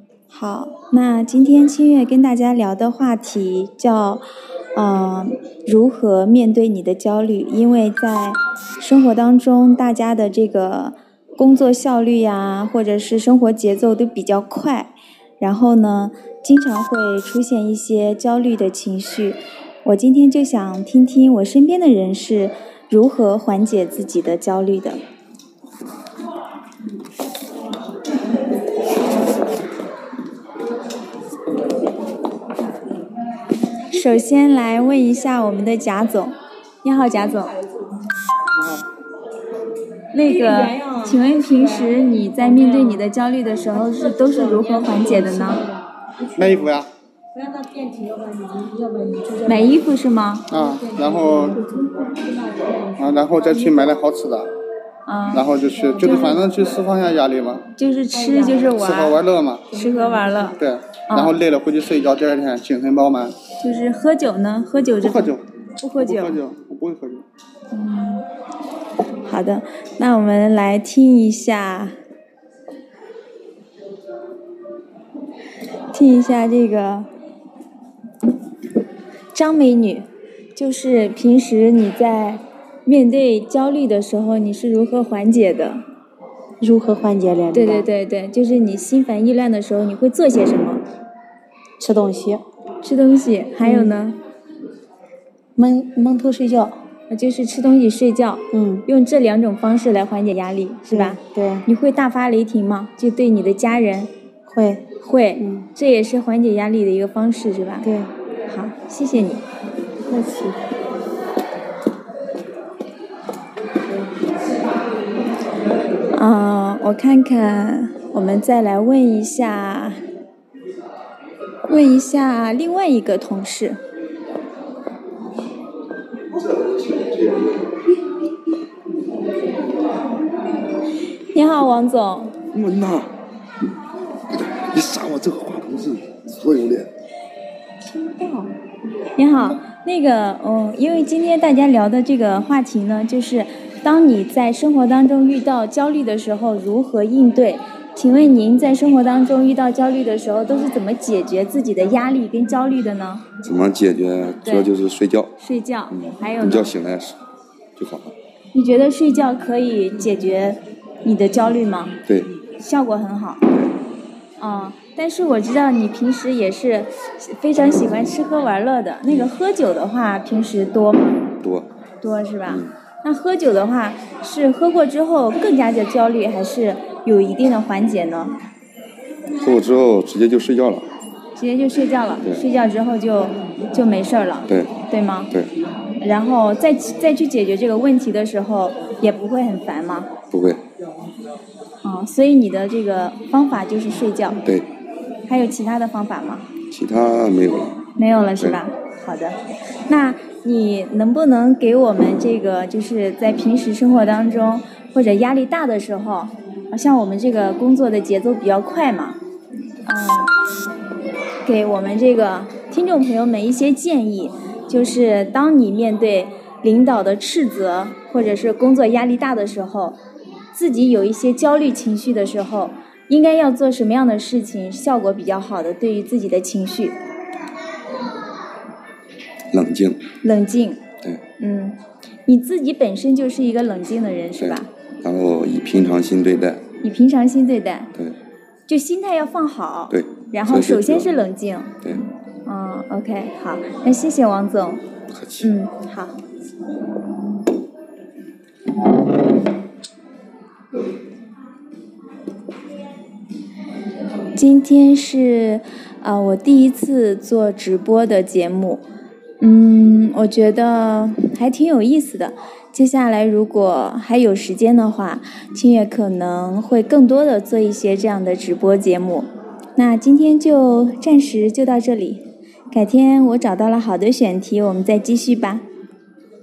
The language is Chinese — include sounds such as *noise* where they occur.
好，那今天清月跟大家聊的话题叫，呃，如何面对你的焦虑？因为在生活当中，大家的这个工作效率呀、或者是生活节奏都比较快，然后呢，经常会出现一些焦虑的情绪。我今天就想听听我身边的人是如何缓解自己的焦虑的。首先来问一下我们的贾总，你好，贾总。那个，啊请问平时你在面对你的焦虑的时候是都是如何缓解的呢？卖衣服呀，买衣服是吗？啊，然后，啊，然后再去买点好吃的，嗯，然后就去，就是反正去释放一下压力嘛，就是嗯吃就是吃喝玩玩，乐嘛，吃喝玩乐，对，然后累了回去睡一觉，第二天精神饱满。就是喝酒呢，喝酒不这喝酒，不喝不酒喝。酒，我不会喝酒。好的，那我们来听一下，听一下这个张美女，就是平时你在面对焦虑的时候，你是如何缓解的？如何缓解压力？对对，对对，就是你心烦意乱的时候，你会做些什么？吃东西，吃东西，还嗯有呢，蒙蒙头睡觉，呃就是吃东西、睡觉，嗯，用这两种方式来缓解压力，是吧？对？你会大发雷霆吗？就对你的家人对，会，会，嗯这也是缓解压力的一个方式，是吧？，对，好，谢谢你。客气。嗯、我看看，我们再来问一下，问一下另外一个同 *laughs* 事。你好，王总。文呐，你杀我这个话筒是所有的。你好，那个，嗯，因为今天大家聊的这个话题呢，就是当你在生活当中遇到焦虑的时候，如何应对？请问您在生活当中遇到焦虑的时候，都是怎么解决自己的压力跟焦虑的呢？怎么解决？主要就是睡觉，睡觉，还有一觉呢？醒来就好了。你觉得睡觉可以解决你的焦虑吗？对，效果很好。嗯，但是我知道你平时也是非常喜欢吃喝玩乐的。那个喝酒的话，平时多吗？多多是吧？嗯那喝酒的话，是喝过之后更加的焦虑，还是有一定的缓解呢？喝过之后直接就睡觉了。直接就睡觉了，对睡觉之后就就没事儿了，对对吗？对，然后再再去解决这个问题的时候，也不会很烦吗？不会。啊、所以你的这个方法就是睡觉，对，还有其他的方法吗？其他没有了。没有了是吧？好的，那你能不能给我们这个，就是在平时生活当中或者压力大的时候，啊像我们这个工作的节奏比较快嘛，嗯，给我们这个听众朋友们一些建议，就是当你面对领导的斥责或者是工作压力大的时候，自己有一些焦虑情绪的时候，应该要做什么样的事情，效果比较好的对于自己的情绪？冷静。冷静，对嗯，你自己本身就是一个冷静的人，是对吧？。然后以平常心对待。以平常心对待，对就心态要放好。对。然后这是首先主要是冷静。对，嗯，OK，好，那谢谢王总。不客气。嗯，好。今天是呃我第一次做直播的节目，嗯，我觉得还挺有意思的。接下来如果还有时间的话，清月可能会更多的做一些这样的直播节目。那今天就暂时就到这里，改天我找到了好的选题，我们再继续吧。